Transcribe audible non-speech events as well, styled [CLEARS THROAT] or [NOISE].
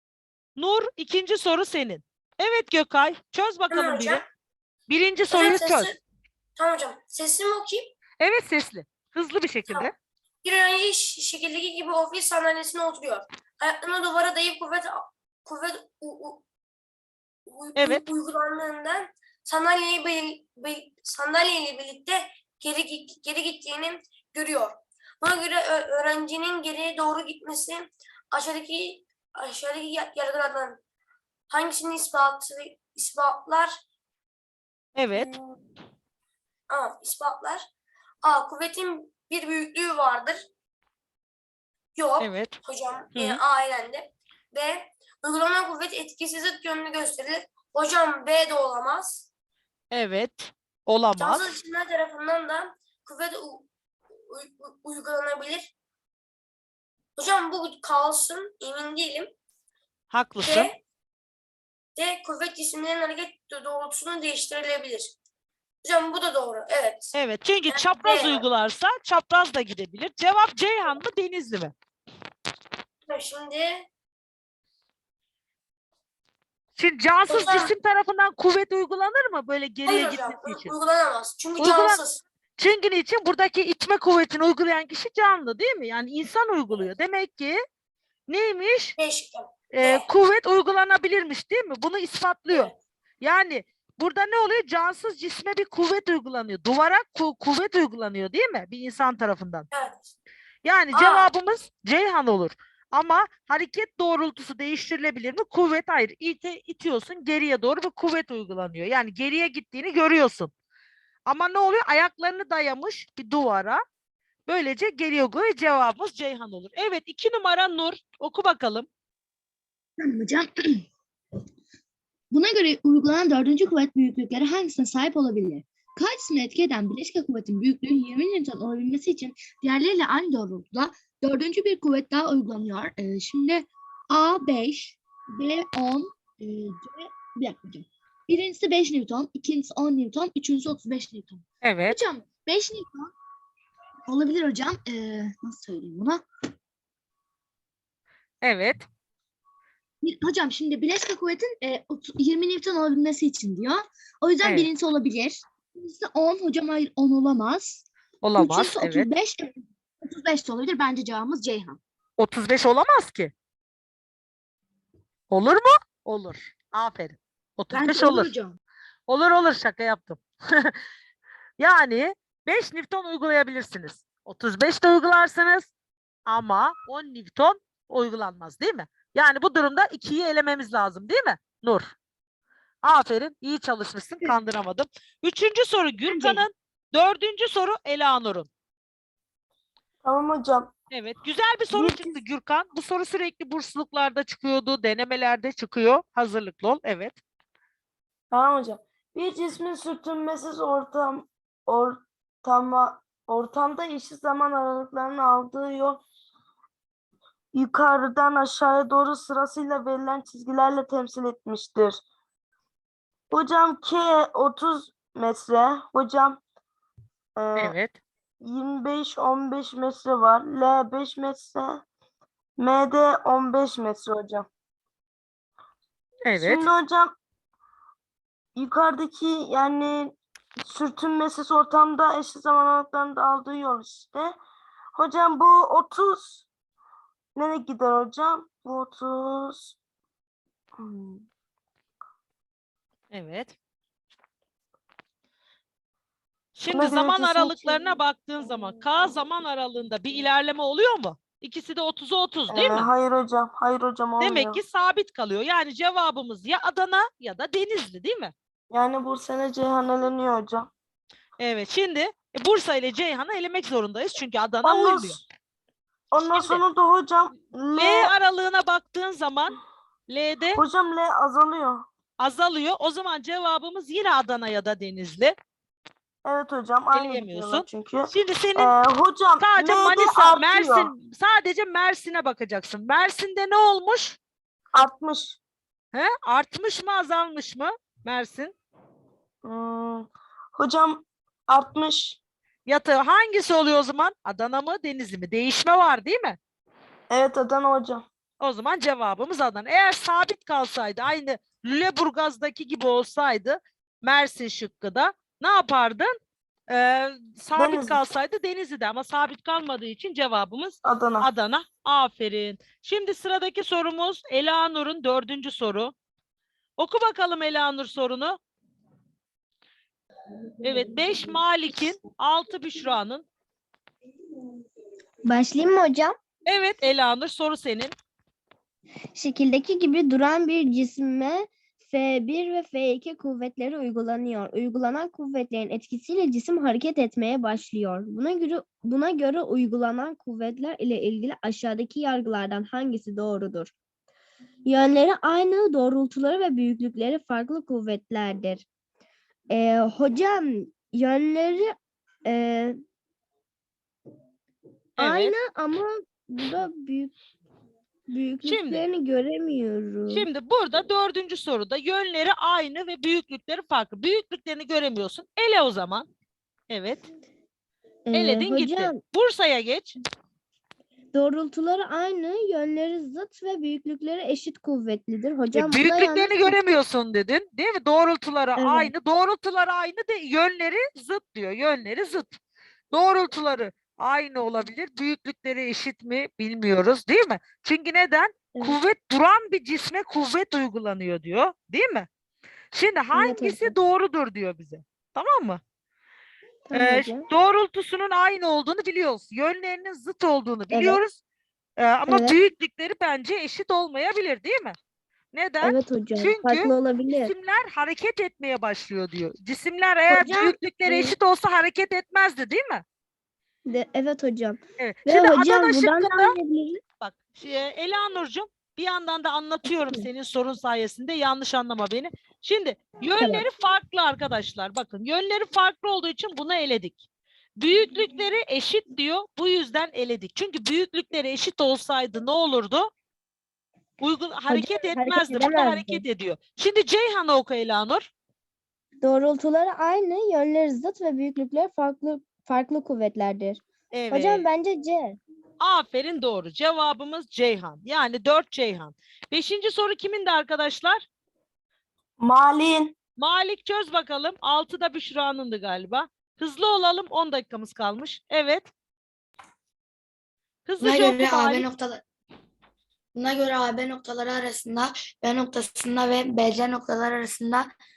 Nur ikinci soru senin. Evet Gökay çöz bakalım Tamam biri. hocam. Birinci Hocam soruyu çöz. sesi- Tamam hocam. Sesli mi okuyayım? Evet sesli. Hızlı bir şekilde. Bir öğrenci ş- şekildeki gibi ofis sandalyesine oturuyor. Ayaklarını duvara dayayıp kuvvet kuvvet u, u, u- Evet. uygulandığından sandalyeyi bel- bel- sandalyeyle birlikte geri geri gittiğini görüyor. Buna göre öğrencinin geriye doğru gitmesi aşağıdaki aşağıdaki ya- yargılardan hangisini ispatı ispatlar Evet. Hmm. A. ispatlar. A. Kuvvetin bir büyüklüğü vardır. Yok. Evet. Hocam Hı. e, A elendi. B. Uygulanan kuvvet etkisi zıt yönünü gösterir. Hocam B de olamaz. Evet. Olamaz. Cansız cisimler tarafından da kuvvet u- u- u- uygulanabilir. Hocam bu kalsın. Emin değilim. Haklısın. D. D. Kuvvet cisimlerin hareket doğrultusunu değiştirilebilir. Hocam bu da doğru. Evet. Evet çünkü çapraz B. uygularsa çapraz da gidebilir. Cevap Ceyhan mı Denizli mi? Şimdi Şimdi cansız Hocam- cisim tarafından kuvvet uygulanır mı böyle geriye hayır hocam gitmesi için? uygulanamaz. Çünkü Uygulan- cansız. Çünkü niçin? Buradaki itme kuvvetini uygulayan kişi canlı değil mi? Yani insan uyguluyor. Demek ki neymiş? Değişik. Ee, Evet. kuvvet uygulanabilirmiş değil mi? Bunu ispatlıyor. Evet. Yani burada ne oluyor? Cansız cisme bir kuvvet uygulanıyor. Duvara ku- kuvvet uygulanıyor değil mi? Bir insan tarafından. Evet. Yani Aa. cevabımız Ceyhan olur. Ama hareket doğrultusu değiştirilebilir mi? Kuvvet hayır. İte, itiyorsun geriye doğru ve kuvvet uygulanıyor. Yani geriye gittiğini görüyorsun. Ama ne oluyor? Ayaklarını dayamış bir duvara. Böylece geriye uyguluyor. Cevabımız Ceyhan olur. Evet iki numara Nur. Oku bakalım. Tamam hocam. [CLEARS THROAT] Buna göre uygulanan dördüncü kuvvet büyüklükleri hangisine sahip olabilir? K cismini etki eden bileşke kuvvetin büyüklüğü 20 Newton olabilmesi için diğerleriyle aynı doğrultuda dördüncü bir kuvvet daha uygulanıyor. Ee, şimdi A 5, B 10, e, C, bir dakika. Birincisi 5 Newton, ikincisi 10 Newton, üçüncüsü 35 Newton. Evet. Hocam 5 Newton olabilir hocam. E, nasıl söyleyeyim buna? Evet. Hocam şimdi bileşke kuvvetin e, otu- 20 Newton olabilmesi için diyor. O yüzden Evet. birincisi olabilir. İkincisi 10. Hocam hayır 10 olamaz. Olamaz. Üçüncüsü Evet. 35. 35 de olabilir. Bence cevabımız Ceyhan. 35 olamaz ki. Olur mu? Olur. Aferin. 35 Bence olur olur. hocam. Olur olur şaka yaptım. [LAUGHS] yani 5 Newton uygulayabilirsiniz. 35 de uygularsınız ama 10 Newton uygulanmaz değil mi? Yani bu durumda 2'yi elememiz lazım değil mi? Nur. Aferin. iyi çalışmışsın. Kandıramadım. Üçüncü soru Gürkan'ın. Dördüncü soru Elanur'un. Tamam hocam. Evet. Güzel bir soru çıktı Gürkan. Bu soru sürekli bursluluklarda çıkıyordu. Denemelerde çıkıyor. Hazırlıklı ol. Evet. Tamam hocam. Bir cismin sürtünmesiz ortam ortama ortamda eşit zaman aralıklarını aldığı yol yukarıdan aşağıya doğru sırasıyla verilen çizgilerle temsil etmiştir. Hocam K 30 metre, hocam e, Evet. 25-15 metre var. L 5 metre, MD 15 metre hocam. Evet. Şimdi hocam yukarıdaki yani sürtünmesiz ortamda eşit zaman aralıklarında aldığı yol işte. Hocam bu 30 nereye gider hocam? Bu 30 hmm, Evet. Şimdi göre zaman aralıklarına çeviri- baktığın zaman K zaman aralığında bir ilerleme oluyor mu? İkisi de 30'a 30 değil ee, mi? hayır hocam. Hayır hocam olmuyor. Demek ki sabit kalıyor. Yani cevabımız ya Adana ya da Denizli değil mi? Yani bu sene Ceyhan eleniyor hocam. Evet şimdi Bursa ile Ceyhan'ı elemek zorundayız. Çünkü Adana Ondan, uymuyor. Ondan Şimdi, sonra da hocam L, L aralığına baktığın zaman L'de hocam L azalıyor. azalıyor. O zaman cevabımız yine Adana ya da Denizli. Evet hocam aynı Eleyemiyorsun. gidiyorlar çünkü. Şimdi senin Ee, hocam sadece L'de Manisa, artıyor. Mersin, sadece Mersin'e bakacaksın. Mersin'de ne olmuş? 60. He? Artmış mı azalmış mı Mersin? Hmm, hocam 60. Yatı hangisi oluyor o zaman? Adana mı Denizli mi? Değişme var değil mi? Evet Adana hocam. O zaman cevabımız Adana. Eğer sabit kalsaydı aynı Lüleburgaz'daki gibi olsaydı Mersin şıkkı da ne yapardın? Ee, sabit Denizli. kalsaydı Denizli'de ama sabit kalmadığı için cevabımız Adana. Adana. Aferin. Şimdi sıradaki sorumuz Elanur'un dördüncü soru. Oku bakalım Elanur sorunu. Evet 5 Malik'in 6 Büşra'nın. Başlayayım mı hocam? Evet Elanur soru senin. Şekildeki gibi duran bir cisme F1 ve F2 kuvvetleri uygulanıyor. Uygulanan kuvvetlerin etkisiyle cisim hareket etmeye başlıyor. Buna göre buna göre uygulanan kuvvetler ile ilgili aşağıdaki yargılardan hangisi doğrudur? Yönleri aynı, doğrultuları ve büyüklükleri farklı kuvvetlerdir. Ee, hocam yönleri e, aynı ama burada büyük büyüklüklerini göremiyorum. Şimdi burada dördüncü soruda yönleri aynı ve büyüklükleri farklı. Büyüklüklerini göremiyorsun. Ele o zaman. Evet. Ee, Eledin gitti. hocam Bursa'ya geç. Doğrultuları aynı, yönleri zıt ve büyüklükleri eşit kuvvetlidir. E, Hocam da büyüklüklerini yanlış. göremiyorsun dedin. Değil mi? Doğrultuları Evet. aynı. Doğrultuları aynı de yönleri zıt diyor. Yönleri zıt. Doğrultuları aynı olabilir. Büyüklükleri eşit mi bilmiyoruz değil mi? Çünkü neden? Evet. Kuvvet duran bir cisme kuvvet uygulanıyor diyor. Değil mi? Şimdi hangisi hocam. doğrudur diyor bize. Tamam mı? Ee, doğrultusunun aynı olduğunu biliyoruz. Yönlerinin zıt olduğunu Evet. biliyoruz. Ee, ama Evet. büyüklükleri bence eşit olmayabilir değil mi? Neden? Evet hocam. çünkü Farklı olabilir. Cisimler hareket etmeye başlıyor diyor. Cisimler eğer Hocam, büyüklükleri e, eşit olsa hareket etmezdi değil mi? De, evet hocam. Evet. Ve Şimdi hocam Adana buradan şıkkında bak şey, Elanur'cum bir yandan da anlatıyorum senin sorun sayesinde yanlış anlama beni. Şimdi yönleri farklı arkadaşlar. Bakın yönleri farklı olduğu için bunu eledik. Büyüklükleri eşit diyor. Bu yüzden eledik. Çünkü büyüklükleri eşit olsaydı ne olurdu? Uygun hareket hareket etmezdi. Burada edemezdi. hareket ediyor. Şimdi Ceyhan'ı oku Elanur. Doğrultuları aynı, yönleri zıt ve büyüklükleri farklı farklı kuvvetlerdir. Evet. Hocam bence C. Aferin doğru. Cevabımız Ceyhan. Yani 4 Ceyhan. Beşinci soru kimindi arkadaşlar? Malin. Malik çöz bakalım. 6'da Büşra'nındı galiba. Hızlı olalım. 10 dakikamız kalmış. Evet. Buna oku göre AB Malik. noktaları Buna göre AB noktaları arasında B noktasında ve BC noktaları arasında